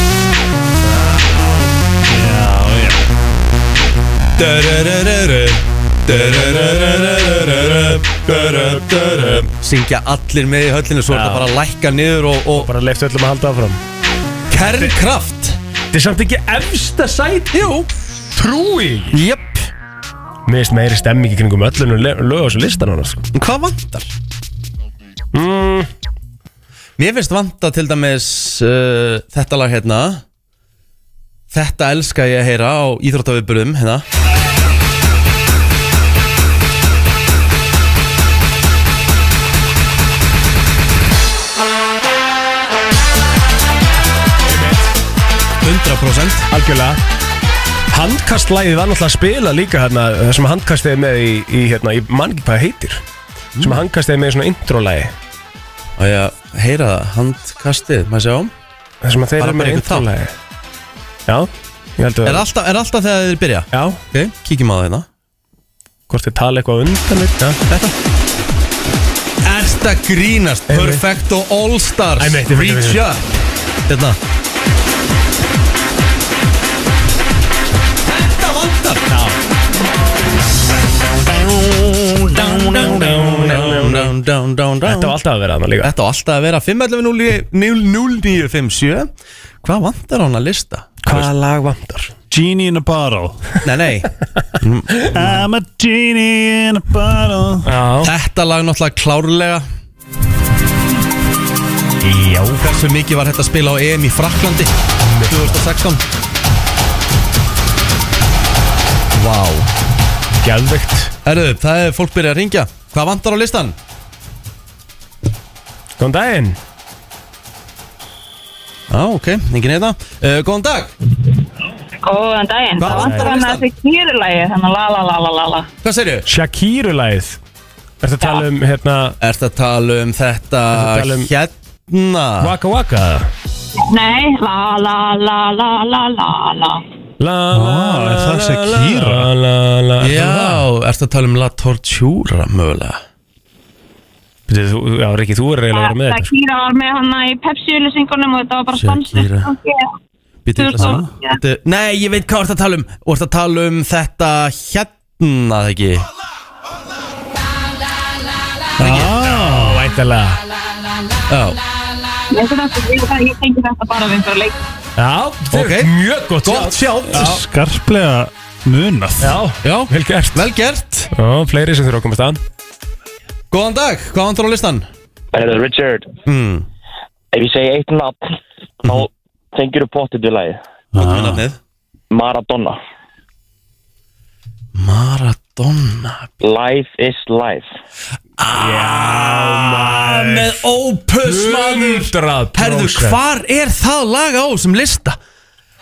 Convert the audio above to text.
syngja allir með í höllinu svo er Já. þetta bara að lækka niður og, og Bara leift öllum að halda áfram kernkraft Þetta er samt ekki efsta sæti Jú, Trúi jöpp Mér finnst meiri stemming í kringum öllunum lög á þessu listan hann sko. En Hvað vantar? Mm. Mér finnst vanta til dæmis uh, þetta lag hérna Þetta elska ég að heyra á íþróttaviðburðum hérna Hundra prósent Algjörlega Handkastlæðið var náttúrulega að spila líka hérna Það sem handkastið er með í, í hérna Ég man ekki hvað það heitir Sem handkastið er með í svona intro-lægi Á ég að heyra það, handkastið, maður sjá Það sem að þeir Bara eru með bara einhvern einhvern þátt Já, ég held að Er alltaf, er alltaf þegar þeir byrja? Já Ok, kíkjum á það hérna Hvort þið tala eitthvað á undan eitt Já, þetta Ersta grínast, Perfecto All Stars Æ, meitt, ég veit, ég veit, Reach ég up Hérna Þetta vantar Down, down, down, Þetta down var alltaf að vera þarna líka Þetta á alltaf að vera 5.11.09.57 Hvað vantar á hann að lista? Hvaða lag vantar? Genie in a bottle Nei, nei Mm. I'm a genie in a bottle Já Þetta lag náttúrulega klárlega Já Hversu mikið var þetta að spila á EM í Fraklandi 2016 Vá Gæðvegt Herðu, það er fólk byrjað að ringja Hvað vantar á listan? Góðan daginn Já, ok, enginn eða uh, Góðan dag, Góðan daginn, Hvað það vantar vantar á hann að þessi kýrulægi, þannig la la la la la la. hvað segirðu? Shakíru-læð Ertu að tala um hérna Ertu að tala um þetta Ertu að tala um- hérna? Waka Waka Nei, la la la la la la la. La la Ah, er það Shakira? La la la Já, ertu að tala um La Tortura mögulega? Bíddu, þú- Já, Rikki, þú er reyna að vera með þetta sko. Shakira var með hann í Pepsi-ulisingunum og þetta var bara Shakira. sponsor. Shakira. Býtu illa Þú- saman Já. Þetta- Nei, ég veit hvað ertu að tala um Þú ert að tala um þetta hérna, það ekki? Já, væntalega Já, Ég veit þetta, ég, ég- ég tengi þetta bara við einhverja leik. Já, þau- Ok. mjög gott gott sjátt Skarplega munað Já, Já, vel gert vel gert Já, fleiri sem þurfa að komast að Góðan dag, hvað vantar á listan? Herðu, Richard, Mm. ef ég segi eitt nafn, þá tengir þú pottið við lagi. Hvað er nafnið? Maradona. Maradona Life is life. Með Opus maður 100% Herðu, hvar er það lag á sem lista?